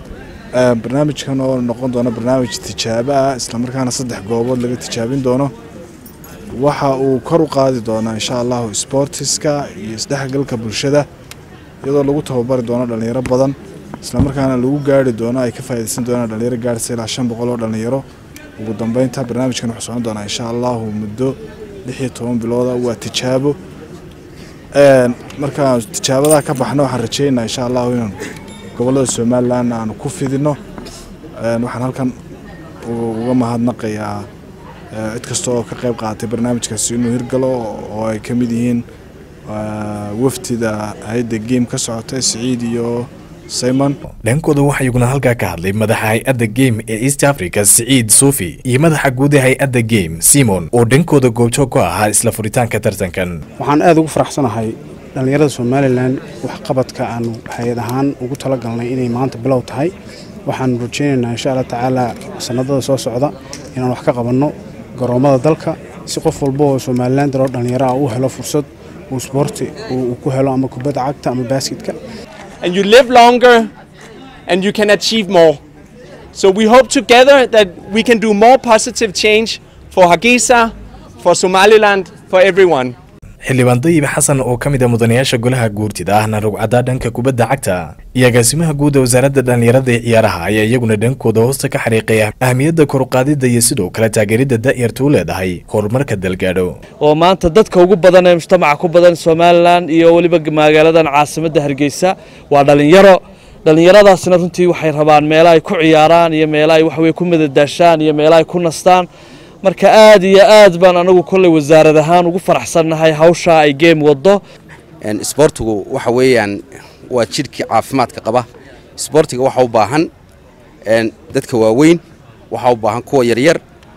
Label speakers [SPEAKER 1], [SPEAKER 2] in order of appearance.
[SPEAKER 1] barnaamijkan oo noqon doona barnaamij tijaabo ah islamarkaana saddex goobood laga tijaabin doono waxa uu kor u qaadi doonaa insha allahu sportiska iyo isdhexgalka bulshada iyadoo lagu tababari doono dhalinyaro badan islamarkaana lagu gaari doono ay ka faaidaysan doonaan dhalinyaro gaarhisa ilaa shan boqol oo dhalinyaro ugu dambeynta barnaamijkan wuxuu socon doonaa insha allahu muddo lix iyo toban bilooda. Waa tijaabo. Markaan tijaabadaa ka baxno waxaan rajeynaa insha allahu inaan gobollada somalilan aanu ku fidino. Waxaan halkan uga mahadnaqayaa cid kasta oo ka qayb qaadatay barnaamijkaasi inuu hirgalo oo ay ka mid yihiin wafdida hay'adda game ka socota siciid iyo simon.
[SPEAKER 2] Dhankooda waxaa iyaguna halkaa ka hadlay madaxa hay'adda game ee east africa siciid suufi iyo madaxa guud ee hay'adda game simon oo dhankooda goobjoog ku ahaa isla furitaanka tartankan.
[SPEAKER 3] Waxaan aada ugu faraxsanahay dhallinyarada somalilan waxqabadka aanu hay'ad ahaan ugu talagalnay inay maanta bilow tahay. Waxaanu rajeynaynaa insha alla tacaala sanadada soo socda inaan wax ka qabanno garoommada dalka. Si qof walba oo somalilan daloo dhallinyaro ah u helo fursad uu sboorti uu ku helo ama kubadda cagta ama baasketka
[SPEAKER 4] and you live longer and you can achieve more. So we hope together that we can do more positive change for Hargeisa, for Somaliland, for everyone.
[SPEAKER 2] Xildhibaan dayib xasan oo ka mid a mudanayaasha golaha guurtida ahna rugcadaa dhanka kubadda cagta. Iyo agaasimaha guud ee wasaaradda dhallinyarada ee ciyaaraha ayaa iyaguna dhankooda hoosta ka xariiqaya ahmiyadda koruqaadidda iyo sidoo kale taageeridda u leedahay horumarka dalgaadho
[SPEAKER 5] oo maanta dadka ugu badan ee mujtamaca ku badan somalilan iyo weliba magaaladan caasimadda hargeysa waa dhallinyaro. Dhallinyaradaasna runtii waxay rabaan meelo ay ku ciyaaraan iyo meelo ay waxwey ku madadaashaan iyo meelo ay ku nastaan marka aad iyo aad baan anagu kolley wasaarad ahaan ugu faraxsannahay hawsha ay geem waddo.
[SPEAKER 6] Isboortigu waxa weeyaan waa jidhkii caafimaadka qaba. Isboortiga waxa u baahan dadka waaweyn waxa u baahan kuwa yaryar